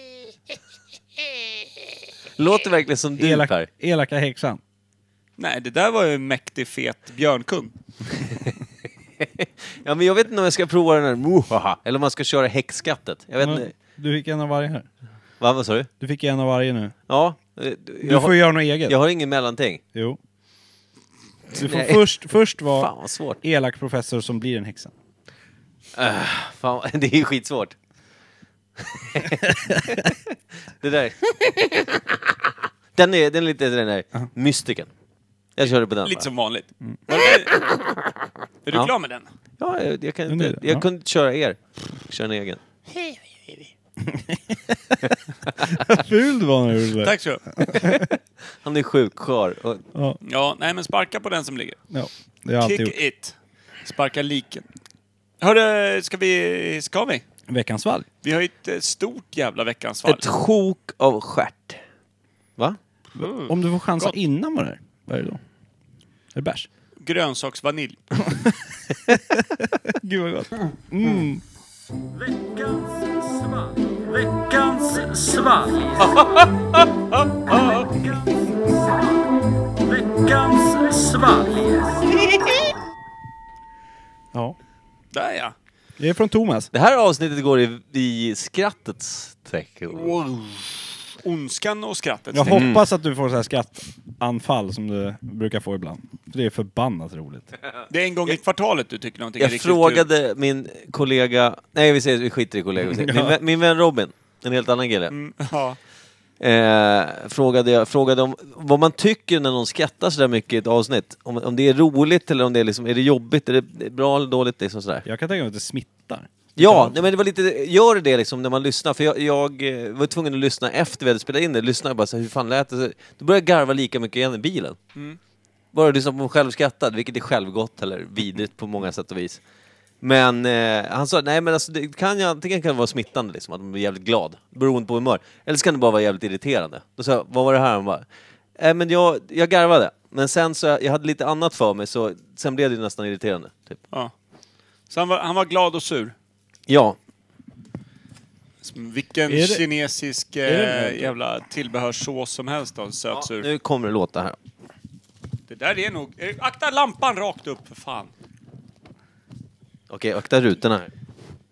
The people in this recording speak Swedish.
Låter verkligen som du, Elak, Per. elaka häxan. Nej, det där var ju en mäktig fet björnkung. Ja, men jag vet inte om jag ska prova den här mohaha, eller om man ska köra häxskattet. Jag vet Men, inte. du fick en av varje här. Va, vad sa du? Du fick en av varje nu. Ja. eh, Du Jag, får har- göra något eget. jag har ingen mellanting. Jo. Du får Nej. först, först vara Fan vad svårt. elak professor som blir en häxa. Fan, det är ju skitsvårt. det där. den, är, den är lite den där mystiken. Jag körde på den. Lite va? Mm. som vanligt. Är du klar med den? Ja, jag, jag kan Men det- inte... Jag ja. kunde inte köra er. Köra en egen. Vad ful du var när du gjorde det. Tack så Han är sjukskör. och- Ja, Ja, nej men sparka på den som ligger. ja, det har jag alltid Kick gjort. it. Sparka liken. Hörru, ska vi... Ska vi? Veckans valg. Vi har ju ett eh, stort jävla veckans fall. Ett sjok av stjärt. Va? Om du får chansa Gott. innan vad det är, vad är det då? Är det bärs? Grönsaksvanilj. Gud vad gott. Ja. Där ja. Det är från Thomas. Det här avsnittet går i, i skrattets tecken. Ondskan och skrattet. Jag hoppas att du får så här skattanfall som du brukar få ibland. För det är förbannat roligt. Det är en gång i kvartalet du tycker någonting är Jag riktigt kul. frågade min kollega... Nej, vi, säger, vi skiter i kollegor. vi säger- Min, vän- min vän Robin, en helt annan kille. Mm, Ja. Eh, frågade jag frågade om vad man tycker när någon skrattar sådär mycket i ett avsnitt. Om, om det är roligt eller om det är, liksom, är det jobbigt, är det bra eller dåligt liksom sådär. Jag kan tänka mig att det smittar. Ja, nej, men det var lite, gör det det liksom när man lyssnar? För jag, jag eh, var tvungen att lyssna efter vi hade spelat in det. Lyssna bara så här, hur fan lät det? Så, då började jag garva lika mycket igen i bilen. Bara lyssna på mig själv skrattad, vilket är självgott eller vidrigt på många sätt och vis. Men eh, han sa, nej men alltså, det kan ju antingen kan det vara smittande liksom, att man blir jävligt glad, beroende på humör. Eller så kan det bara vara jävligt irriterande. Då sa jag, vad var det här? Han bara, nej men jag, jag garvade. Men sen så, jag hade lite annat för mig så, sen blev det ju nästan irriterande. Typ. ja. Så han var, han var glad och sur. Ja, Som Vilken Är det- kinesisk är det- eh, jävla tillbehörssås som helst av sötsur. nu kommer det låta här. det där är nog... eh, Akta lampan rakt upp för fan. Okej, akta rutorna här.